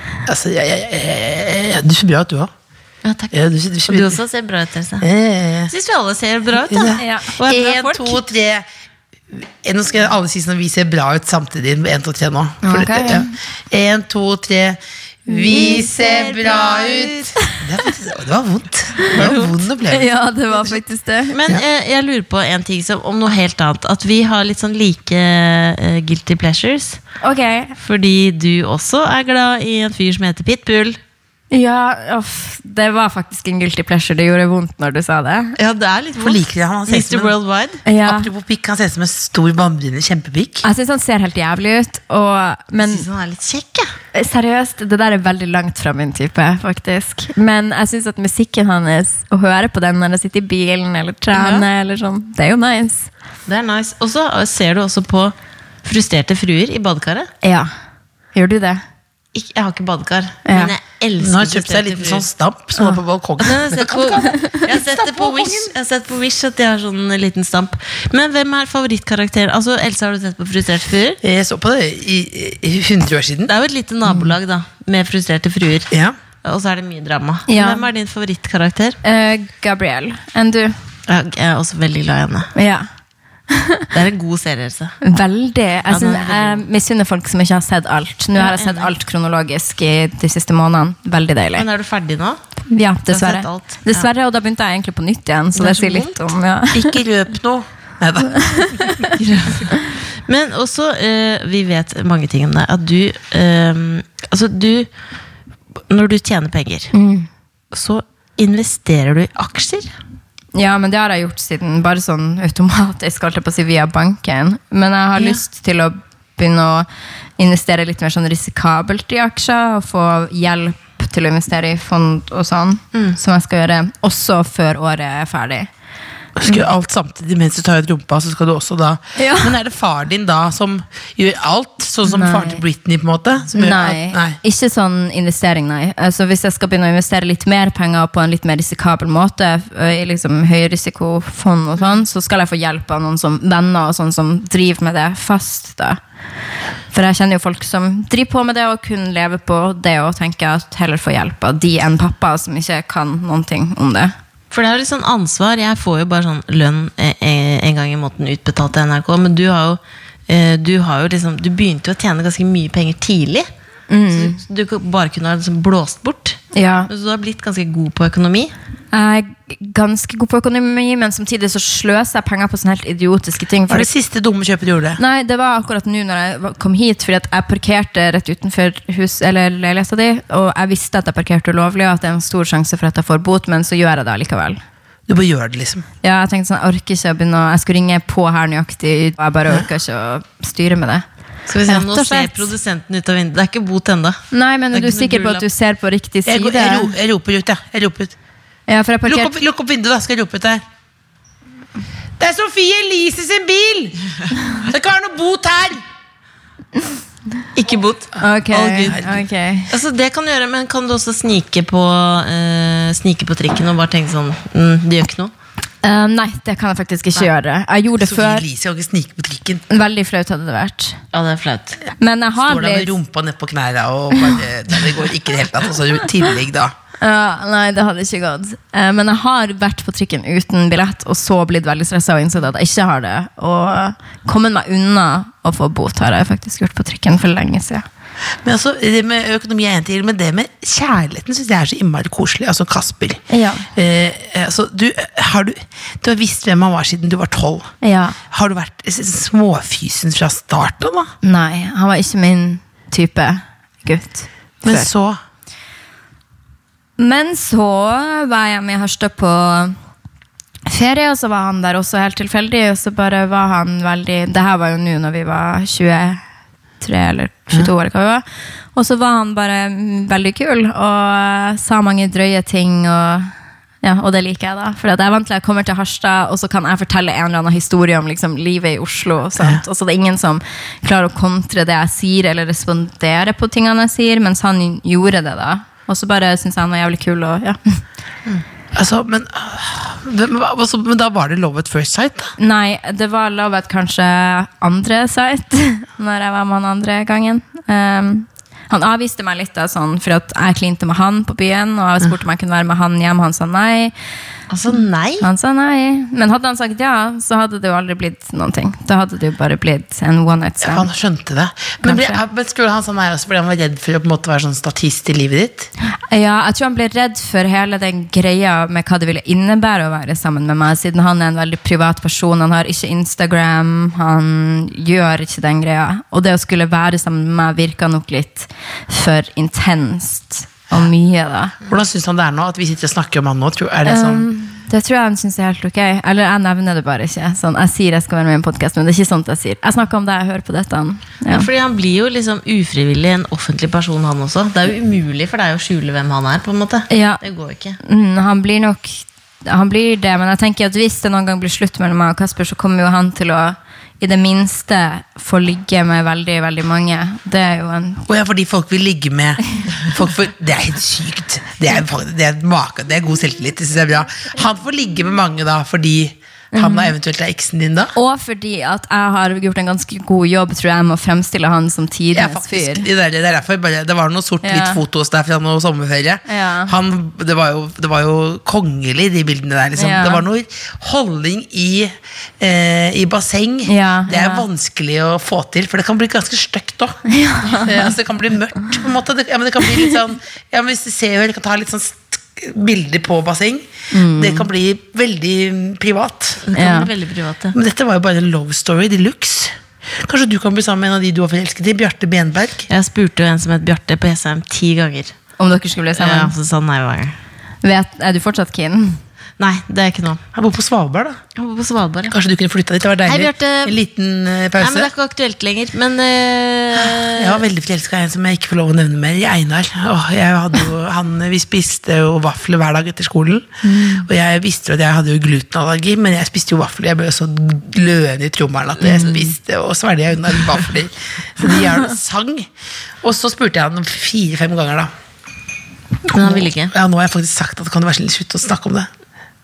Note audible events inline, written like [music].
Altså, jeg, jeg, jeg, jeg, du ser bra ut, du òg. Ja, takk. Ja, du, ser- du, Og ser- du også ser bra ut, Elsa. Ja, ja, ja. Syns vi alle ser bra ut, da. Ja. Og er En, bra to, folk. tre. Eh, Nå skal alle si sånn vi ser bra ut samtidig. En, to, tre nå. For Ok. dette, ja. En, to, tre. Vi ser bra ut! Det, er faktisk- det var vondt. Det var en vond opplevelse. [laughs] Ja, det var faktisk det. Men eh, jeg lurer på en ting som, om noe helt annet. At vi har litt sånn like eh, guilty pleasures. Ok. Fordi du også er glad i en fyr som heter Pitbull. Ja, uff, det var faktisk en guilty pleasure. Det gjorde vondt når du sa det. Ja, det er litt For liker jeg han, han ser ut Mr. som en- Worldwide. Ja. Apropos pikk, han ser ut som en stor bambine. Kjempepikk. Jeg syns han ser helt jævlig ut, og, men Syns han er litt kjekk, jeg. Seriøst, det der er veldig langt fra min type, faktisk. Men jeg syns at musikken hans, å høre på den når jeg sitter i bilen eller trener, eller sånn, det er jo nice. Det er nice. Og så eh, ser du også på frustrerte fruer i badekaret. Ja. Gjør du det? Ikk- jeg har ikke badekar, Ja. men jeg elsker Nå har han kjøpt seg en liten sånn stamp som var på balkongen. Jeg har sett på, jeg har sett det på Wish Jeg har sett på Wish at de har sånn liten stamp. Men hvem er favorittkarakteren? Altså, Elsa, har du sett på Frustrerte fruer? Jeg så på det i, i 100 år siden. Det er jo et lite nabolag da med frustrerte fruer. Ja. Og så er det mye drama. Ja. Hvem er din favorittkarakter? Uh, Gabriel. Enn du? Jeg er også veldig glad i henne. Ja. Det er en god serie. Else. Veldig. Jeg, den synes, er jeg misunner folk som ikke har sett alt. Nå har jeg sett alt kronologisk i de siste månedene. Veldig deilig. Men er du ferdig nå? Ja, dessverre. sett alt. Ja. Dessverre, Og da begynte jeg egentlig på nytt igjen, så Det er det så sier litt om ja. Ikke røp noe. Neida. Men også, eh, vi vet mange ting om deg. At du eh, Altså, du Når du tjener penger, så investerer du i aksjer. Ja, men det har jeg gjort siden bare sånn automatisk, holdt jeg på å si, via banken. Men jeg har Ja. lyst til å begynne å investere litt mer sånn risikabelt i aksjer, og få hjelp til å investere i fond og sånn, som jeg skal gjøre også før året er ferdig. Skal gjøre alt samtidig mens du tar ut rumpa, så skal du også da Ja. Men er det far din da som gjør alt, sånn som Nei. faren til Britney, på en måte? Som gjør Nei, alt? nei. ikke sånn investering, nei. Altså, hvis jeg skal begynne å investere litt mer penger på en litt mer risikabel måte, ø, i liksom høyrisikofond og sånn, så skal jeg få hjelp av noen som venner og sånn som driver med det fast. da. For jeg kjenner jo folk som driver på med det og kun lever på det, og tenker at heller få hjelp av de enn pappa, som ikke kan noen ting om det. For det er jo litt sånn ansvar. Jeg får jo bare sånn lønn eh, eh, en gang i måneden utbetalt til NRK, men du har jo eh, du, har jo liksom, du begynte jo å tjene ganske mye penger tidlig. Mm. Så du kan- bare kunne ha liksom blåst bort. Ja. Så du har blitt ganske god på økonomi. Jeg er g- ganske god på økonomi, men samtidig så sløser jeg penger på sånne helt idiotiske ting. Hva er det siste dumme kjøpet du gjorde? Nei, det var akkurat nå når jeg var- kom hit, fordi at jeg parkerte rett utenfor hus, eller leiligheten din, og jeg visste at jeg parkerte ulovlig, og at det er en stor sjanse for at jeg får bot, men så gjør jeg det allikevel. Du bare gjør det, liksom. Ja, jeg tenkte sånn, jeg orker ikke å begynne å, jeg skulle ringe på her nøyaktig, og jeg bare orker ikke å styre med det. Skal vi se, Rett Nå og ser slett. produsenten ut av vinduet. Det er ikke bot ennå. Nei, men er Det du er ikke sikker noe på at du ser på riktig Jeg, går, jeg, ro, side? jeg roper ut, jeg. jeg roper ut. Ja, for jeg Lukk parkerte... opp, lukk opp vinduet, da, skal jeg rope ut her. Det er Sofie Elise sin bil! Det kan være noe bot her! Ikke bot. Ok, All good. ok. Altså Det kan du gjøre, men kan du også snike på eh, Snike på trikken og bare tenke sånn mm, Det gjør ikke noe. Eh, nei, det kan jeg faktisk ikke gjøre. Jeg gjorde det Sofie før. Elise kan ikke snike på trikken. Veldig flaut hadde det vært. Ja, det er flaut. Men jeg har Står der med blitt... rumpa nedpå knærne og bare Nei, det går ikke i det hele tatt. Og så i tillegg, da. Ja, nei, det hadde ikke gått. Eh, men jeg har vært på trikken uten billett, og så blitt veldig stressa og innsett at jeg ikke har det. Og kommet meg unna å få bot har jeg faktisk gjort på trikken for lenge siden. Men altså, det med økonomi er en ting, men det med kjærligheten syns jeg er så innmari koselig. Altså Kasper. Ja. Eh, altså, du, har du, du har visst hvem han var siden du var tolv. Ja. Har du vært s- småfysen fra starten da? Nei, han var ikke min type gutt. Men før. så Men så var jeg med Harstad på ferie, og så var han der også helt tilfeldig. Og så bare var han veldig Det her var jo nå når vi var 23 eller 22 år. Hva vi var. Og så var han bare mm, veldig kul og sa mange drøye ting. og Ja, og det liker jeg, da. For at jeg er vant til at jeg kommer til Harstad, og så kan jeg fortelle en eller annen historie om liksom, livet i Oslo. Sant? Og så det er ingen som klarer å kontre det jeg sier, eller respondere på tingene jeg sier, mens han gjorde det, da. Og så bare syns jeg han var jævlig kul, og ja. [laughs] Altså, men, hvem- hva- altså, men da var det love at first sight, da. Nei, det var lovet kanskje andre site [laughs] Når jeg var med han andre gangen Ehm, Han avviste meg litt da sånn, For at jeg klinte med han på byen Og jeg spurte om jeg kunne være med han hjem Han sa nei, Altså, nei. han sa nei Men hadde han sagt ja, så hadde det jo aldri blitt noen ting Da hadde det jo bare blitt en one night Han stand skjønte det. Men, ble, Kanskje. men skulle han sånn her også fordi han var redd for å på en måte være sånn statist i livet ditt? Ja, jeg tror han ble redd for hele den greia med hva det ville innebære å være sammen med meg, siden han er en veldig privat person. Han har ikke Instagram, han gjør ikke den greia. Og det å skulle være sammen med meg virka nok litt for intenst og mye, da. Hvordan syns han det er nå at vi sitter og snakker om han nå? Tror, er Um, det sånn, Det tror jeg han syns er helt ok. Eller jeg nevner det bare ikke. Sånn, jeg sier jeg skal være med i en podkast, men det er ikke sånt jeg sier. Jeg snakker om det jeg hører på dette. Ja. Fordi han blir jo liksom ufrivillig en offentlig person, han også. Det er jo umulig for deg å skjule hvem han er, på en måte. Ja. Det går jo ikke. Mm, han blir nok han blir det, men jeg tenker at hvis det noen gang blir slutt mellom meg og Kasper, så kommer jo han til å i det minste få ligge med veldig, veldig mange. Det er jo en Å ja, fordi folk vil ligge med folk får, Det er helt sykt. Det er, fak- det er, make, det er god selvtillit. Det synes jeg er bra. Han får ligge med mange da fordi han da eventuelt er eksen din da? Og fordi at jeg har gjort en ganske god jobb, tror jeg, med å fremstille han som Ja, tidenes faktisk. fyr. Det, er, det, er derfor jeg bare, det var noe sort-hvitt Ja. foto hos deg fra noe sommerferie. Ja. Han, det, var jo, det var jo kongelig, de bildene der. Liksom. Ja. Det var noe holdning i, eh, i basseng. Ja, det er ja. vanskelig å få til, for det kan bli ganske stygt òg. [laughs] Eh, altså, det kan bli mørkt, på en måte. Det, ja, men det kan bli litt sånn ja, men Hvis du ser jo, eller kan ta litt sånn st- bilder på basseng, Mm. det kan bli veldig mm, privat. Det kan Ja. bli veldig privat, ja. Men dette var jo bare en love story de luxe. Kanskje du kan bli sammen med en av de du var forelsket i? Bjarte Benberg. Jeg spurte jo en som het Bjarte på Jessheim ti ganger. Om dere skulle bli Ja, sammen. så sa han sånn, nei hver gang. Vet, er du fortsatt keen? Nei, det er ikke noe. Han bor på Svalbard, da. Han bor på Svalbard. ja. Kanskje du kunne flytta dit? Det var deilig. Hei, Bjarte. En liten Nei, eh, men pause. Det er ikke aktuelt lenger. Men eh, jeg var veldig forelska i en som jeg ikke får lov å nevne mer, i Einar. Åh, jeg hadde jo, han, vi spiste jo vafler hver dag etter skolen. Mm. Og jeg visste jo at jeg hadde jo glutenallergi, men jeg spiste jo vafler. Jeg ble så glødende i trommelen at jeg Mm. spiste og svelget unna vafler. Så de er sang. Og så spurte jeg han fire-fem ganger, da. men han ville ikke. Ja, nå har jeg faktisk sagt at kan du være så snill slutte å snakke om det.